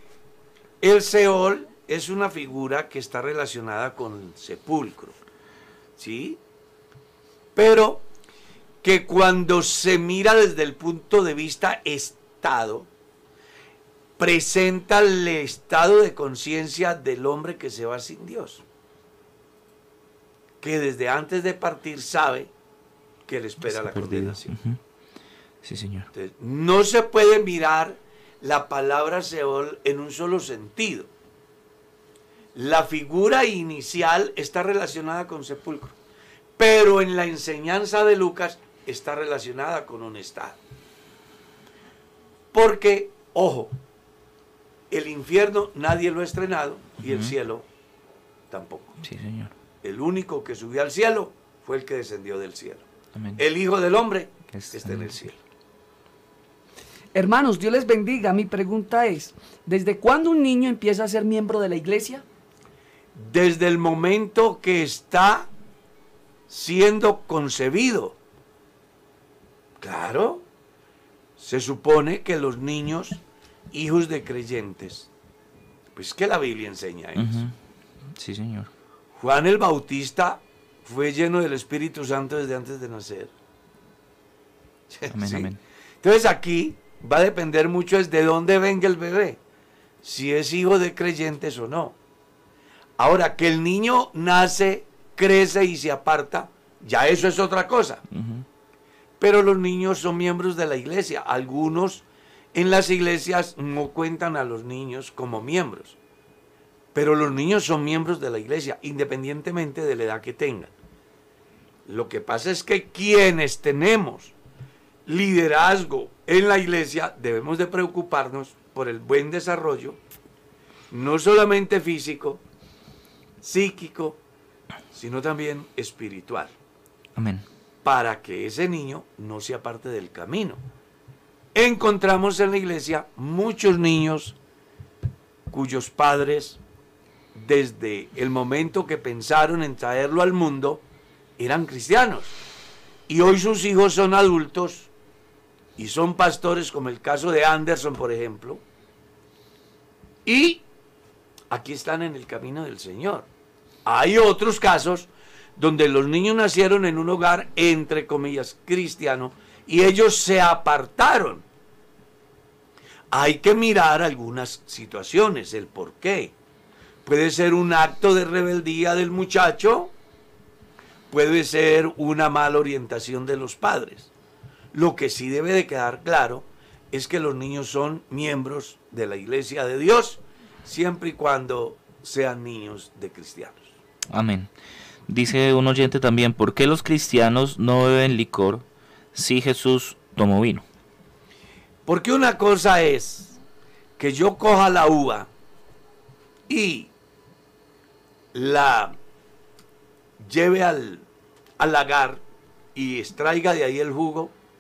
El Seol es una figura que está relacionada con el sepulcro. ¿Sí? Pero que cuando se mira desde el punto de vista estado, presenta el estado de conciencia del hombre que se va sin Dios. Que desde antes de partir sabe que le espera la Perdido. condenación. Sí, señor. Entonces, no se puede mirar la palabra Seol en un solo sentido. La figura inicial está relacionada con sepulcro, pero en la enseñanza de Lucas está relacionada con un estado. Porque, ojo, el infierno nadie lo ha estrenado y el cielo tampoco. Sí, señor. El único que subió al cielo fue el que descendió del cielo. Amén. El Hijo del Hombre Que está está en el cielo. Hermanos, Dios les bendiga. Mi pregunta es, ¿desde cuándo un niño empieza a ser miembro de la iglesia? desde el momento que está siendo concebido. Claro, se supone que los niños, hijos de creyentes, pues que la Biblia enseña eso. Sí, señor. Juan el Bautista fue lleno del Espíritu Santo desde antes de nacer. Amén, ¿Sí? amén. Entonces aquí va a depender mucho es de dónde venga el bebé, si es hijo de creyentes o no. Ahora, que el niño nace, crece y se aparta, ya eso es otra cosa. Pero los niños son miembros de la iglesia. Algunos en las iglesias no cuentan a los niños como miembros. Pero los niños son miembros de la iglesia, independientemente de la edad que tengan. Lo que pasa es que quienes tenemos liderazgo en la iglesia debemos de preocuparnos por el buen desarrollo, no solamente físico, psíquico, sino también espiritual Amén. para que ese niño no se aparte del camino. Encontramos en la iglesia muchos niños cuyos padres, desde el momento que pensaron en traerlo al mundo, eran cristianos. Y hoy sus hijos son adultos y son pastores, como el caso de Anderson, por ejemplo. Y aquí están en el camino del Señor. Hay otros casos donde los niños nacieron en un hogar, entre comillas, cristiano, y ellos se apartaron. Hay que mirar algunas situaciones, el por qué. Puede ser un acto de rebeldía del muchacho, puede ser una mala orientación de los padres. Lo que sí debe de quedar claro es que los niños son miembros de la iglesia de Dios, siempre y cuando sean niños de cristianos. Amén. Dice un oyente también, ¿por qué los cristianos no beben licor si Jesús tomó vino? Porque una cosa es que yo coja la uva y la lleve al, al lagar y extraiga de ahí el jugo